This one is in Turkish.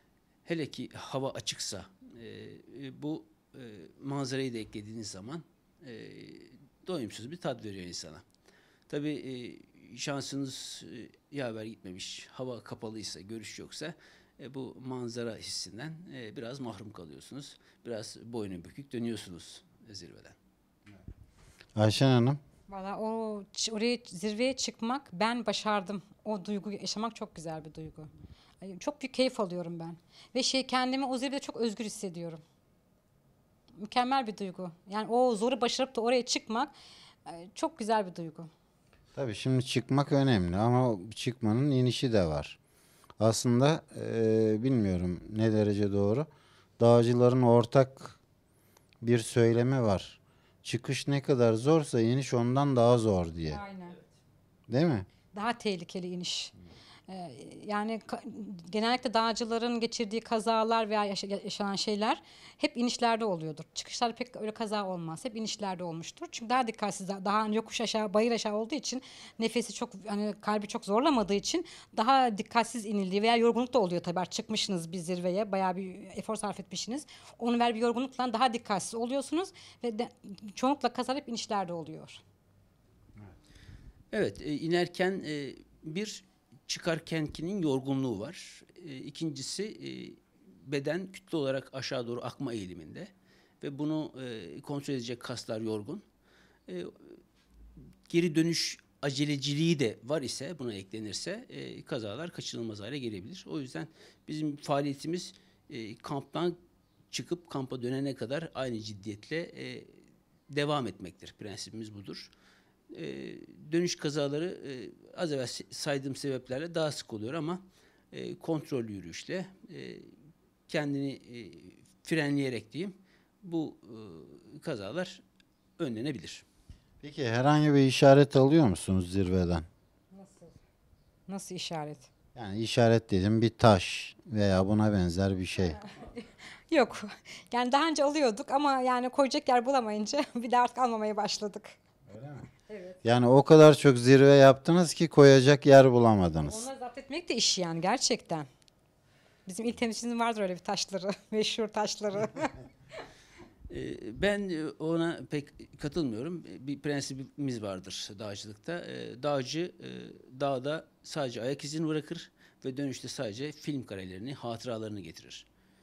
Hele ki hava açıksa, e, e, bu e, manzarayı da eklediğiniz zaman e, doyumsuz bir tat veriyor insana. Tabii e, şansınız e, yaver gitmemiş, hava kapalıysa, görüş yoksa e, bu manzara hissinden e, biraz mahrum kalıyorsunuz. Biraz boynu bükük dönüyorsunuz zirveden. Ayşen Hanım. Valla o oraya zirveye çıkmak ben başardım. O duyguyu yaşamak çok güzel bir duygu. Ay, Çok büyük keyif alıyorum ben. Ve şey kendimi o zirvede çok özgür hissediyorum. Mükemmel bir duygu. Yani o zoru başarıp da oraya çıkmak çok güzel bir duygu. Tabii şimdi çıkmak önemli ama çıkmanın inişi de var. Aslında eee, bilmiyorum ne derece doğru. Dağcıların ortak bir söylemi var. Çıkış ne kadar zorsa iniş ondan daha zor diye. Aynen. Değil mi? Daha tehlikeli iniş. Ee, yani genellikle dağcıların geçirdiği kazalar veya yaşa- yaşanan şeyler hep inişlerde oluyordur. Çıkışlarda pek öyle kaza olmaz. Hep inişlerde olmuştur. Çünkü daha dikkatsiz, daha yokuş aşağı, bayır aşağı olduğu için nefesi çok hani kalbi çok zorlamadığı için daha dikkatsiz inildiği veya yorgunluk da oluyor tabii. Çıkmışsınız bir zirveye, bayağı bir efor sarf etmişsiniz. Onu ver bir yorgunlukla daha dikkatsiz oluyorsunuz ve de, çoğunlukla kazalar hep inişlerde oluyor. Evet, e, inerken e, bir çıkarkenkinin yorgunluğu var. E, ikincisi e, beden kütle olarak aşağı doğru akma eğiliminde ve bunu e, kontrol edecek kaslar yorgun. E, geri dönüş aceleciliği de var ise buna eklenirse e, kazalar kaçınılmaz hale gelebilir. O yüzden bizim faaliyetimiz e, kamptan çıkıp kampa dönene kadar aynı ciddiyetle e, devam etmektir. Prensibimiz budur. E, dönüş kazaları e, az evvel saydığım sebeplerle daha sık oluyor ama e, kontrollü yürüyüşle e, kendini e, frenleyerek diyeyim bu e, kazalar önlenebilir. Peki herhangi bir işaret alıyor musunuz zirveden? Nasıl? Nasıl işaret? Yani işaret dedim bir taş veya buna benzer bir şey. Yok. Yani daha önce alıyorduk ama yani koyacak yer bulamayınca bir de artık almamaya başladık. Yani o kadar çok zirve yaptınız ki koyacak yer bulamadınız. Onları zapt etmek de iş yani gerçekten. Bizim il temsilcimizin vardır öyle bir taşları, meşhur taşları. Ee, Ben e, ona pek katılmıyorum. Bir prensibimiz vardır dağcılıkta. Ee, Dağcı e, dağda sadece ayak izini bırakır ve dönüşte sadece film karelerini, hatıralarını getirir.